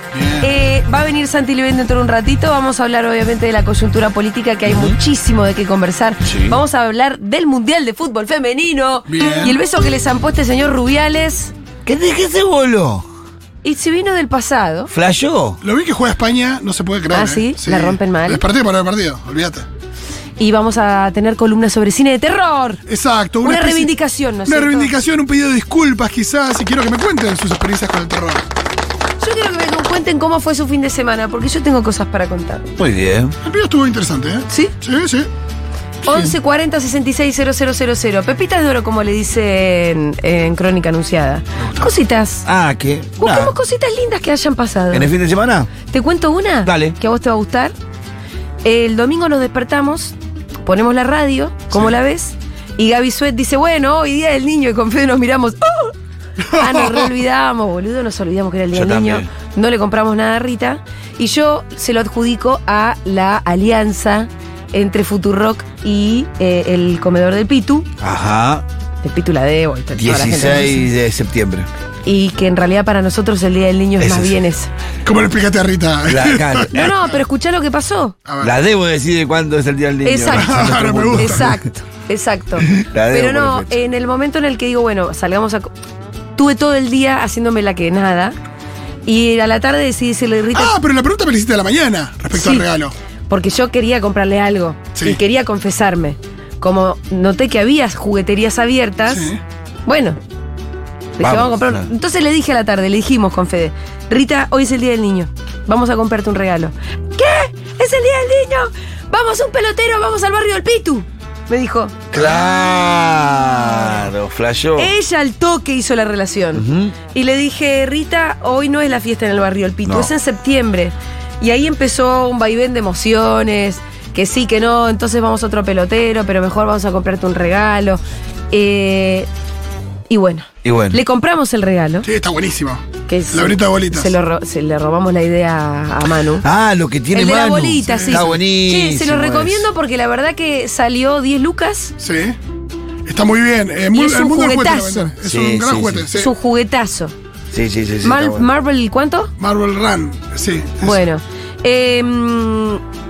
Eh, va a venir Santi Leven dentro de un ratito. Vamos a hablar, obviamente, de la coyuntura política, que hay muchísimo de qué conversar. Sí. Vamos a hablar del Mundial de Fútbol Femenino Bien. y el beso que le zampó este señor Rubiales. ¿Qué de qué se voló? Y si vino del pasado. ¿Flayó? Lo vi que juega España, no se puede creer. Ah, ¿eh? ¿sí? ¿La rompen mal? Es partido para el partido, olvídate. Y vamos a tener columnas sobre cine de terror. Exacto. Una especie- reivindicación, ¿no es Una cierto? reivindicación, un pedido de disculpas quizás, y quiero que me cuenten sus experiencias con el terror. Yo quiero que me cuenten cómo fue su fin de semana, porque yo tengo cosas para contar. Muy bien. El video estuvo interesante, ¿eh? ¿Sí? Sí, sí. 1140 660000. Pepitas de oro, como le dicen en Crónica Anunciada. Cositas. Ah, ¿qué? Busquemos Nada. cositas lindas que hayan pasado. ¿En el fin de semana? ¿Te cuento una? Dale. Que a vos te va a gustar. El domingo nos despertamos, ponemos la radio, como la ves, y Gaby Suet dice, bueno, hoy día del niño, y con Fede nos miramos. ¡Oh! Ah, nos re olvidamos, boludo, nos olvidamos que era el día Yo del niño. también. No le compramos nada a Rita. Y yo se lo adjudico a la alianza entre Futurock y eh, el comedor del Pitu. Ajá. El Pitu la debo. y toda la gente lo dice. 16 de septiembre. Y que en realidad para nosotros el día del niño es Ese más es. Eh. bien eso. ¿Cómo le explicaste a Rita? La, acá- No, no, pero escuchá lo que pasó. A ver. la debo decir de cuándo es el día del niño. Exacto. Es otro Ahora me mundo. gusta. Exacto, exacto. La debo Pero no, por fecha. en el momento en el que digo, bueno, salgamos a. co- Tuve todo el día haciéndome la que nada. Y a la tarde decidí decirle Rita. Ah, pero la pregunta me la hiciste a la mañana Sí. respecto al regalo. Porque yo quería comprarle algo. Sí. Y quería confesarme. Como noté que había jugueterías abiertas. Sí. Bueno. dije, Vamos, vamos a comprar. claro. Entonces le dije a la tarde, le dijimos con Fede, Rita, hoy es el día del niño. Vamos a comprarte un regalo. ¿Qué? ¡Es el día del niño! ¡Vamos, un pelotero! ¡Vamos al barrio del Pitu! Me dijo. Claro, flayó. Ella al toque hizo la relación. Ujú. Y le dije, Rita, hoy no es la fiesta en el barrio El Pito, No. es en septiembre. Y ahí empezó un vaivén de emociones, que sí, que no, entonces vamos a otro pelotero, pero mejor vamos a comprarte un regalo. Eh, y bueno, Y bueno. le compramos el regalo. Sí, está buenísimo. Que es- La bolita de bolitas. Se, lo ro- se le robamos la idea a Manu. Ah, lo que tiene el de la Manu. bolita, sí. Está buenísimo. Che, se lo recomiendo porque la verdad que salió 10 lucas. Sí. Está muy bien. Eh, mu- es el un mundo del juguete juguetazo. la ventana. Es Sí, un gran sí, juguete. sí. Sí. Es un juguetazo. Sí, sí, sí. sí Mar- está bueno. Marvel, ¿cuánto? Marvel Run. Sí. es- Bueno, em,